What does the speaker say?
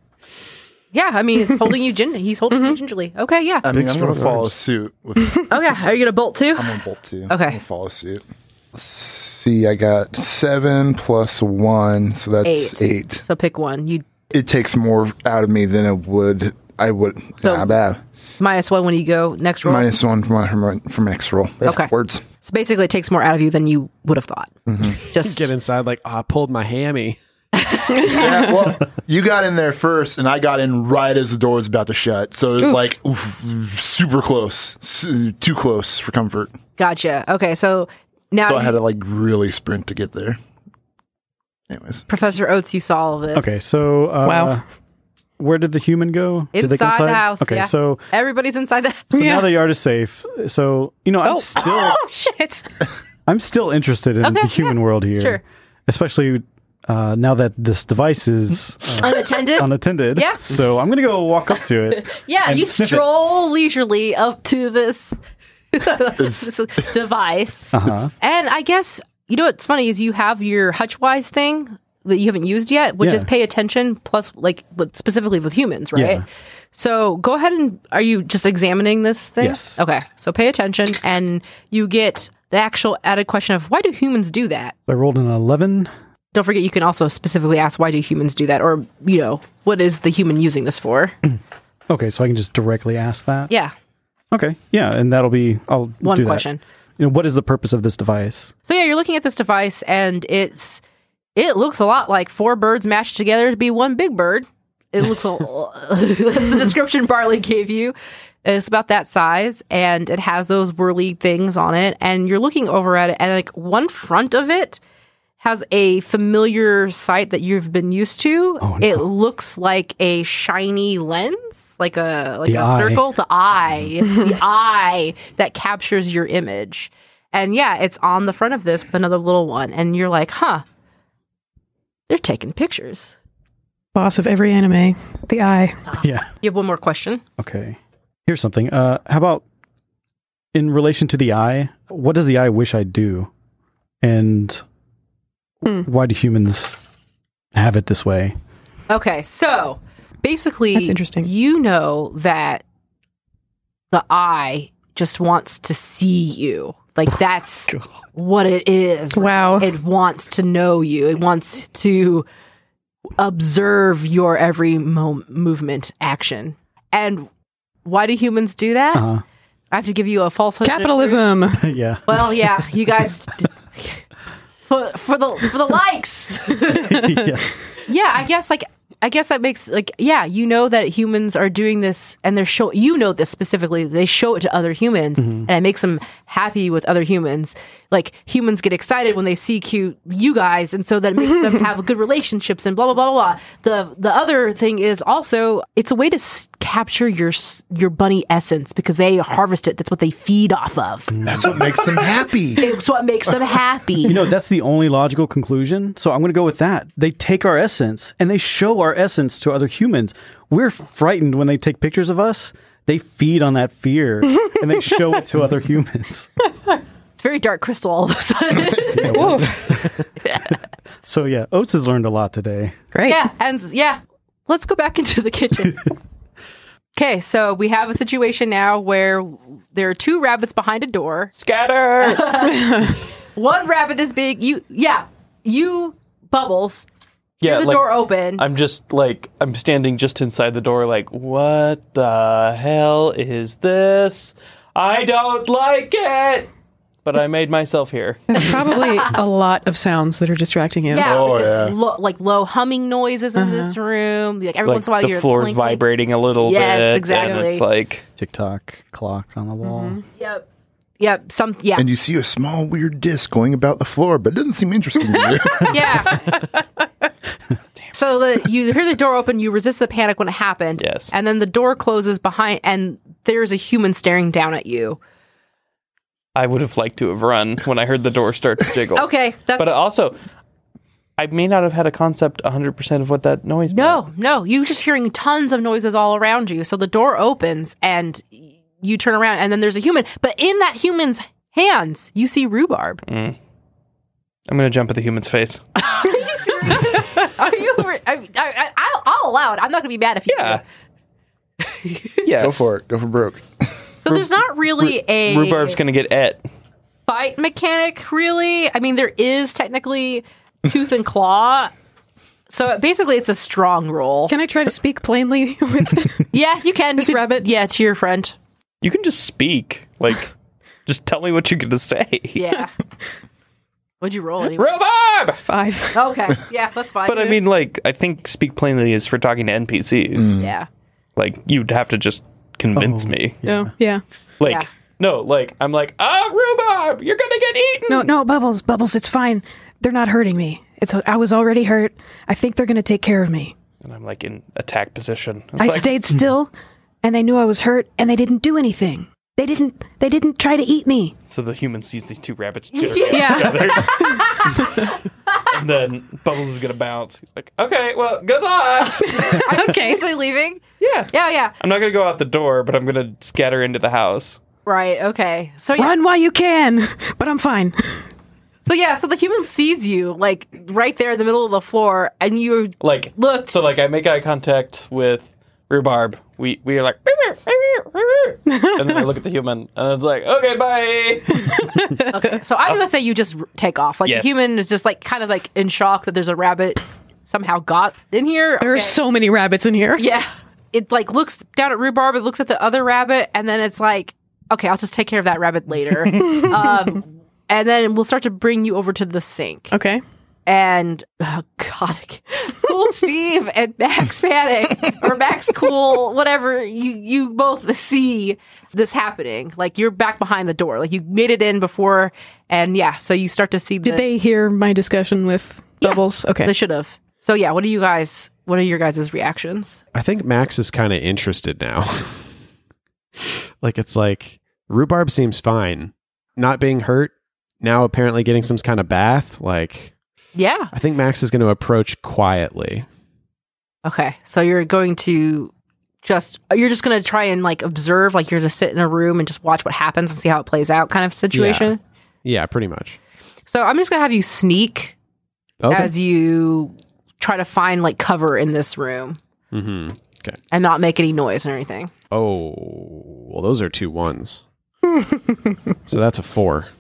Yeah, I mean it's holding you gin- he's holding you gingerly. Okay, yeah. I mean, I'm strong gonna follow arms. suit. With, Okay, are you gonna bolt too? Uh, I'm gonna bolt too. Okay. I'm gonna follow suit. Let's see, I got seven plus one, so Eight. that's eight. So pick one. You It takes more out of me than it would. I would. So- not bad. minus one when you go next roll. Minus one from my, from my, from my next roll. Okay. Words. So basically, it takes more out of you than you would have thought. Mm-hmm. Just Get inside like, "Ah, I pulled my hammy. yeah, well, you got in there first, and I got in right as the door was about to shut. So it was like oof, super close, su- too close for comfort. gotcha. Okay, so now So I had to like really sprint to get there. Anyways, Professor Oates, you saw all this. Okay, so uh, Wow. where did the human go? Did they go Inside the house, Okay, yeah. so everybody's inside the. so now Yeah. the yard is safe. So you know, I'm still Oh shit. I'm still interested in Okay, the human yeah, world here, sure. especially uh, now that this device is uh, Unattended. unattended. Yeah. So I'm gonna go walk up to it. yeah, and you sniff it. stroll leisurely up to this, this device, Uh-huh. and I guess you know what's funny is you have your Hutchwise thing that you haven't used yet, which Yeah. is pay attention plus like with, specifically with humans, right? Yeah. So go ahead and are you just examining this thing? Yes. Okay, so pay attention, and you get the actual added question of why do humans do that? I rolled an eleven. Don't forget, you can also specifically ask why do humans do that, or you know, what is the human using this for? Mm-hmm. Okay, so I can just directly ask that. yeah, Okay. Yeah, and that'll be I'll one do that. question. You know, what is the purpose of this device? So yeah, you're looking at this device and it's it looks a lot like four birds mashed together to be one big bird. It looks a the description Barley gave you. It's about that size, and it has those whirly things on it. And you're looking over at it, and like one front of it has a familiar sight that you've been used to. Oh, It looks like a shiny lens, like a like The a eye. Mm-hmm. circle, the eye, it's the eye that captures your image. And yeah, it's on the front of this with another little one, and you're like, huh, they're taking pictures. Boss of every anime, the eye. Ah. Yeah. You have one more question. Okay. Here's something. Uh, how about in relation to the eye? What does the eye wish I do? And Hmm. why do humans have it this way? Okay, so basically, That's interesting. You know that the eye just wants to see you. Like that's what it is. Oh Wow. It wants to know you. It wants to observe your every mo- movement, action. And why do humans do that? Uh-huh. Uh, I have to give you a falsehood. and a truth. Capitalism. yeah. Well, yeah, you guys. For, for the for the likes, yes. yeah, I guess like I guess that makes like yeah, you know that humans are doing this and they're show you know this specifically. They show it to other humans Mm-hmm. and it makes them happy with other humans. Like humans get excited when they see cute you guys and so that makes them have good relationships and blah blah blah blah. blah. The the other thing is also it's a way to s- capture your s- your bunny essence because they harvest it. That's what they feed off of. That's what makes them happy. It's what makes them happy. Mm. You know, that's the only logical conclusion. So I'm going to go with that. They take our essence and they show our essence to other humans. We're frightened when they take pictures of us. They feed on that fear and they show it to other humans. it's very dark crystal all of a sudden. So yeah, Oates has learned a lot today. Great. Yeah, and yeah, let's go back into the kitchen. Okay, so we have a situation now where there are two rabbits behind a door. Scatter! One rabbit is big. You, yeah, you bubbles. yeah, the like, door open. I'm just like, I'm standing just inside the door, like, what the hell is this? I don't like it! But I made myself here. There's probably a lot of sounds that are distracting you. yeah, Oh, like, this yeah. Lo- like low humming noises in this room. Like every Like, once in a while, the you're floor's clink, clink. vibrating a little Yes, bit. and exactly. it's like, TikTok clock on the wall. Yep, yep. Some yeah, And you see a small weird disc going about the floor, but it doesn't seem interesting to you. yeah. so the, you hear the door open, you resist the panic when it happened. Yes. And then the door closes behind, and there's a human staring down at you. I would have liked to have run when I heard the door start to jiggle. Okay, that's But also, I may not have had a concept 100% of what that noise No, no, you're just hearing tons of noises all around you. So the door opens and y- you turn around, and then there's a human. But in that human's hands, you see rhubarb. Mm. I'm going to jump at the human's face. Are you serious? Are you? re- I, I, I, I'll- I'll allow it. I'm not going to be mad if you. Yeah. do. yes. Go for it. Go for broke. So there's not really a Rhubarb's going to get et. fight mechanic, really. I mean, there is technically tooth and claw. So basically, it's a strong roll. Can I try to speak plainly with yeah, you can. This rabbit? Yeah, to your friend. You can just speak. Like, just tell me what you're going to say. Yeah. What'd you roll anyway? Rhubarb! five? Okay. Yeah, that's fine. But I mean, like, I think speak plainly is for talking to NPCs. Mm. yeah. Like, you'd have to just convince me. No. Oh, Yeah. Like, Yeah. no, like, I'm like, ah, Rhubarb, you're going to get eaten. No, no, Bubbles, Bubbles, it's fine. They're not hurting me. It's I was already hurt. I think they're going to take care of me. And I'm like in attack position. I'm I like, stayed still and they knew I was hurt and they didn't do anything. They didn't they didn't try to eat me. So the human sees these two rabbits jitter Yeah. at each other. and then Bubbles is going to bounce. He's like, okay, well, good luck. Are you Okay. seriously leaving? yeah. Yeah, yeah. I'm not going to go out the door, but I'm going to scatter into the house. Right. Okay. So yeah. Run while you can. But I'm fine. So yeah. So the human sees you like right there in the middle of the floor, and you Like, look. so like I make eye contact with Rhubarb. We we are like, and then I look at the human, and it's like, okay, bye. So Oh. I'm gonna say you just r- take off. Like Yes. the human is just like kind of like in shock that there's a rabbit somehow got in here. There are Okay. so many rabbits in here. yeah. It like looks down at rhubarb. It looks at the other rabbit, and then it's like, okay, I'll just take care of that rabbit later. um, and then we'll start to bring you over to the sink. Okay. and oh god, Cool Steve and Max Panic or Max Cool, whatever you you both see this happening. Like you're back behind the door, like you made it in before, and yeah, so you start to see. Did the, they hear my discussion with Bubbles? Okay. They should have. So yeah, what do you guys? What are your guys' reactions? I think Max is kind of interested now. like it's like rhubarb seems fine, not being hurt. Now apparently getting some kind of bath. Like Yeah. I think Max is going to approach quietly. Okay. So you're going to just you're just going to try and like observe, like you're just sit in a room and just watch what happens and see how it plays out, kind of situation. Yeah, pretty much. So I'm just going to have you sneak Okay. as you try to find like cover in this room mm-hmm. Okay. and not make any noise or anything. Oh, well, those are two ones. so that's a four.